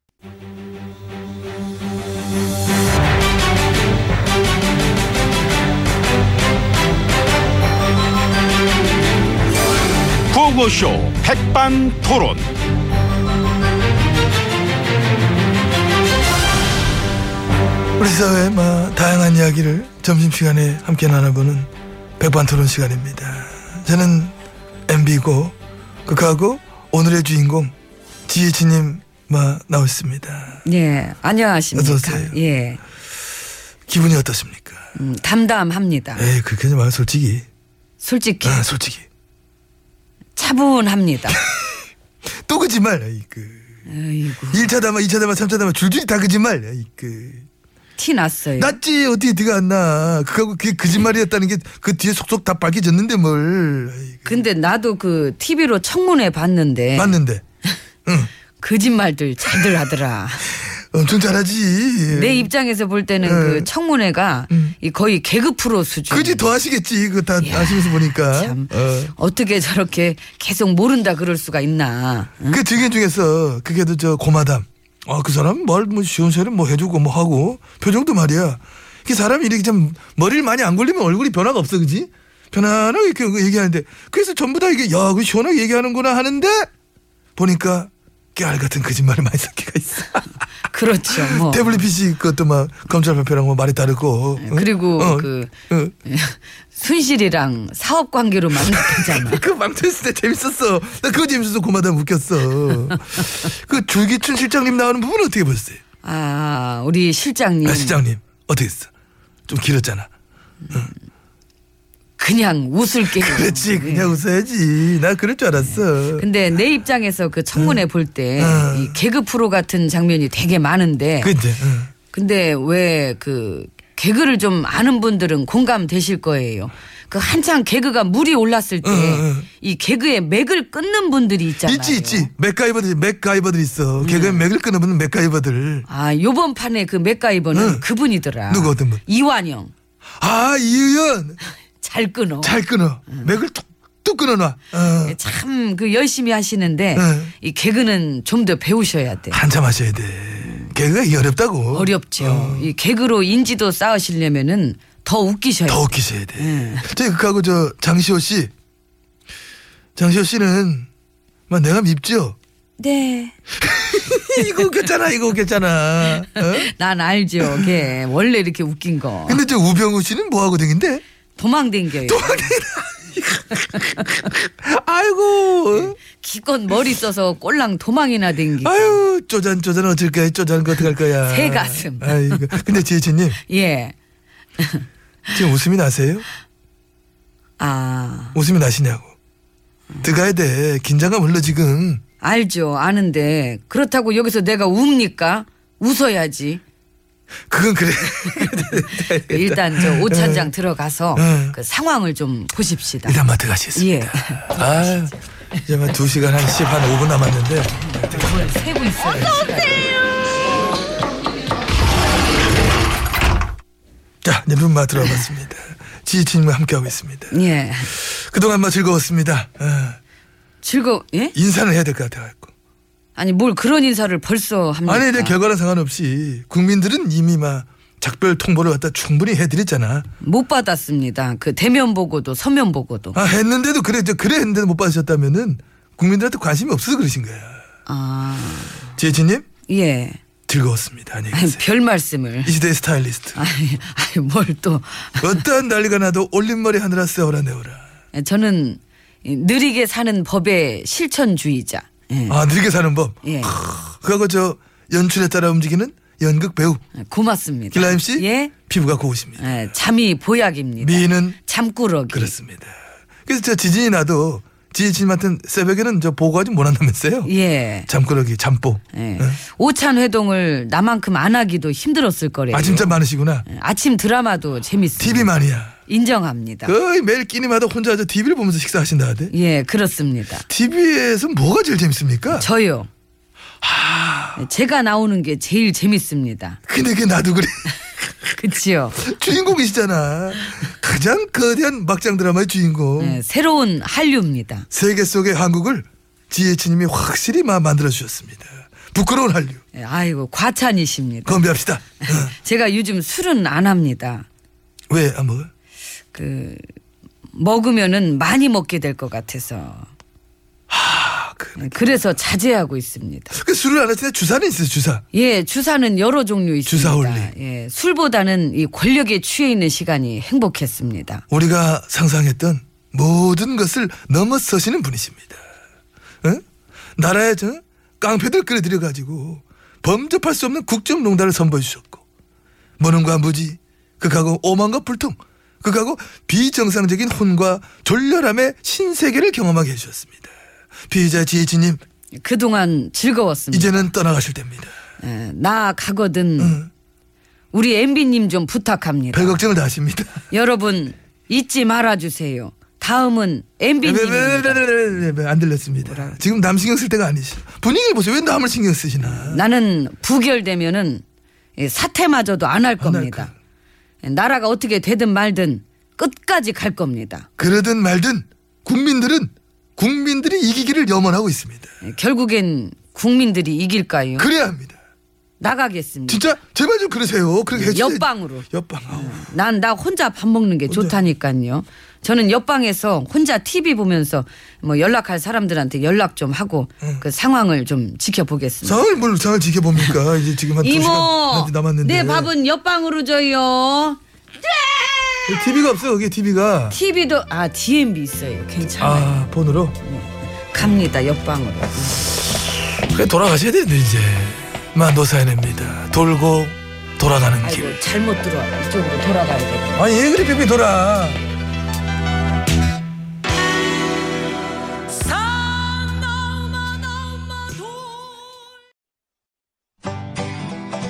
구호쇼 백반토론. 우리 사회의 마- 다양한 이야기를 점심시간에 함께 나눠보는 백반토론 시간입니다. 저는 MB고 극하고 오늘의 주인공 지혜진님 마- 나오셨습니다. 예, 안녕하십니까. 어서 오세요. 예, 기분이 어떠십니까? 음, 담담합니다. 에이 네, 그렇게는 말 솔직히 솔직히 아, 솔직히 차분합니다. 또 거짓말 아이 그 아이고, 1차 담아 2차 담아 3차 담아 줄줄이 다 거짓말 아이 그 티 났어요. 낫지 어떻게 네가 안나 그하고 그게 거짓말이었다는 게 그 뒤에 속속 다 밝혀졌는데 뭘 아이, 그. 근데 나도 그 TV로 청문회 봤는데 맞는데 거짓말들 잘들 하더라. 엄청 잘하지 내 입장에서 볼 때는 그 청문회가 이 거의 개그 프로 수준. 예. 음. 그지 더 하시겠지 그 다 야, 아시면서 보니까 예. 참. 어. 어떻게 저렇게 계속 모른다 그럴 수가 있나. 응? 그 증인 중에서 그게도 저 고마담 아 그 사람 말뭐 쉬운 소리 뭐 해주고 뭐 하고 표정도 말이야 그 사람이 이렇게 참 머리를 많이 안 걸리면 얼굴이 변화가 없어 그지 편안하게 이렇게 그 얘기하는데 그래서 전부 다 이게 야 그 시원하게 얘기하는구나 하는데 보니까 깨알 같은 거짓말을 많이 섞여가 있어 그렇죠. 뭐. 태블릿 PC 그것도 막 검찰 발표랑 뭐 말이 다르고 응? 그리고 어, 그 어. 순실이랑 사업 관계로 만났잖아. 그 망쳤을 때 재밌었어. 나 그거 재밌어서 고마다 웃겼어. 그 줄기춘 실장님 나오는 부분 어떻게 보셨어요? 아, 우리 실장님. 아, 실장님 어떻게 했어? 좀 길었잖아. 음. 그냥 웃을게요. 그렇지 그냥 예. 웃어야지. 나 그럴 줄 알았어. 근데 내 입장에서 그 청문회 볼 때 응. 이 개그 프로 같은 장면이 되게 많은데 근데 그 응. 근데 왜 그 개그를 좀 아는 분들은 공감되실 거예요. 그 한창 개그가 물이 올랐을 때 이 응, 응. 개그의 맥을 끊는 분들이 음, 있잖아요. 음. 있지 있지. 맥가이버들 맥가이버들 있어. 개그맨 맥을 끊어보는 맥가이버들. 아, 요번 판에 그 맥가이버는 응. 그분이더라. 음. 누구 어떤 분? 이완영. 아 이의원 잘 끊어. 잘 끊어. 음. 맥을 툭툭 끊어놔. 어. 음. 참 그 열심히 하시는데 응. 이 개그는 좀 더 배우셔야 돼. 한참 하셔야 돼. 개그가 이게 어렵다고. 음. 어렵죠. 이 개그로 인지도 쌓으시려면은 더 웃기셔야 더 돼요. 웃기셔야 돼. 저희 그하고 저 장시호 씨, 장시호 씨는 막 내가 밉죠. 네. 이거 웃겼잖아, 이거 웃겼잖아. 어? 난 알죠. 걔 원래 이렇게 웃긴 거. 근데 저 우병우 씨는 뭐 하고 댕긴데? 도망댕겨요. 아이고, 기껏 머리 써서 꼴랑 도망이나 네. 댕기고. 아유, 쪼잔 쪼잔 어쩔 거야, 쪼잔 거 어떡할 거야. 새 가슴. 아이고, 근데 지혜진님 예. 지금 웃음이 나세요? 아, 웃음이 나시냐고. 들어가야 돼. 긴장감 흘러 지금. 알죠. 아는데 그렇다고 여기서 내가 웁니까? 웃어야지. 그건 그래. 일단 저 오찬장 들어가서 응. 그 상황을 좀 보십시다. 일단 마트 가시겠습니다. 예. 아, 이제 한 2시간 한 10, 한 5분 남았는데. 세고 있어요. 자, 이제 분마 들어봤습니다. 지지친님과 함께하고 있습니다. 예. 그동안 마 즐거웠습니다. 아, 즐거 예? 인사를 해야 될 것 같아갖고. 아니 뭘 그런 인사를 벌써 합니까? 아니, 내 결과랑 상관없이 국민들은 이미 막 작별 통보를 갖다 충분히 해드렸잖아. 못 받았습니다. 그 대면 보고도 서면 보고도. 아, 했는데도 그래, 저 그래 했는데도 못 받으셨다면은 국민들한테 관심이 없어서 그러신 거야. 아, 지혜진님, 예. 즐거웠습니다. 안녕히 아니, 계세요. 별 말씀을. 이 시대의 스타일리스트. 아니, 아니 뭘 또. 어떠한 난리가 나도 올림머리 하느라 세워라 내오라. 저는 이 느리게 사는 법의 실천주의자. 예. 아 느리게 사는 법. 예. 그거 저 연출에 따라 움직이는 연극 배우 고맙습니다. 길라임 씨 예. 피부가 고우십니다. 예, 잠이 보약입니다. 미는 잠꾸러기. 그렇습니다. 그래서 저 지진이 나도 지지친한테 새벽에는 저 보고가 좀 못한다면서요. 예. 잠꾸러기 잠보. 어? 예. 오찬 회동을 나만큼 안 하기도 힘들었을 거래요. 아 진짜 많으시구나. 예, 아침 드라마도 재밌습니다. TV 마니아. 그- 인정합니다. 거의 매일 끼니마다 혼자 저 TV를 보면서 식사하신다 하대. 예, 그렇습니다. TV에서 뭐가 제일 재밌습니까? 저요. 아. 네, 제가 나오는 게 제일 재밌습니다. 근데 그게 나도 그래. 그치요? 주인공이시잖아. 가장 거대한 막장 드라마의 주인공. 예, 새로운 한류입니다. 세계 속의 한국을 지혜치님이 확실히 마- 만들어주셨습니다. 부끄러운 한류. 예, 아이고, 과찬이십니다. 건배합시다. 어. 제가 요즘 술은 안 합니다. 왜, 안 먹어? 그, 먹으면은 많이 먹게 될 것 같아서. 아, 그, 예, 그래서 자제하고 있습니다. 그 술을 안 하시네. 주사는 있어요, 주사. 예, 주사는 여러 종류 있습니다. 주사 올림. 예, 술보다는 이 권력에 취해 있는 시간이 행복했습니다. 우리가 상상했던 모든 것을 넘어서시는 분이십니다. 응? 나라에 저 깡패들 끌어들여가지고 범접할 수 없는 국정농단을 선보여주셨고 무능과 무지, 극하고 오만과 불통, 극하고 비정상적인 혼과 졸렬함의 신세계를 경험하게 해주셨습니다. 피의자 지혜진님 그동안 즐거웠습니다. 이제는 떠나가실 때입니다. 음, 예, 나 가거든. 우리 MB님 좀 부탁합니다. 별 걱정을 다 하십니다. 여러분 잊지 말아주세요. 다음은 MB님입니다. 안 들렸습니다. 지금 남 신경 쓸 때가 아니시. 분위기를 보세요. 왜 남을 신경 쓰시나. 나는 부결되면은 예, 사퇴마저도 안 할 할 겁니다. 예, 나라가 어떻게 되든 말든 끝까지 갈 겁니다. 그러든 말든 국민들은 국민들이 이기기를 염원하고 있습니다. 예, 결국엔 국민들이 이길까요? 그래야 합니다. 음. 나가겠습니다. 진짜 제발 좀 그러세요. 그렇게 해주세요. 옆방으로. 옆방. 아우. 난 나 혼자 밥 먹는 게 좋다니까요. 저는 옆방에서 혼자 TV 보면서 뭐 연락할 사람들한테 연락 좀 하고 그 상황을 좀 지켜보겠습니다. 상황을 뭘 상황 지켜봅니까? 이제 지금 한 2시간 이모, 남았는데. 내 밥은 옆방으로 줘요. TV가 없어요. 여기 TV가. TV도 아 DMB 있어요. 괜찮아요. 아 폰으로. 갑니다 옆방으로. 그래 돌아가셔야 되는데 이제. 마 노사연입니다. 돌고 돌아가는 길. 아이고 잘못 들어 이쪽으로 돌아가야 돼. 아니 왜 그리 삐삐 돌아.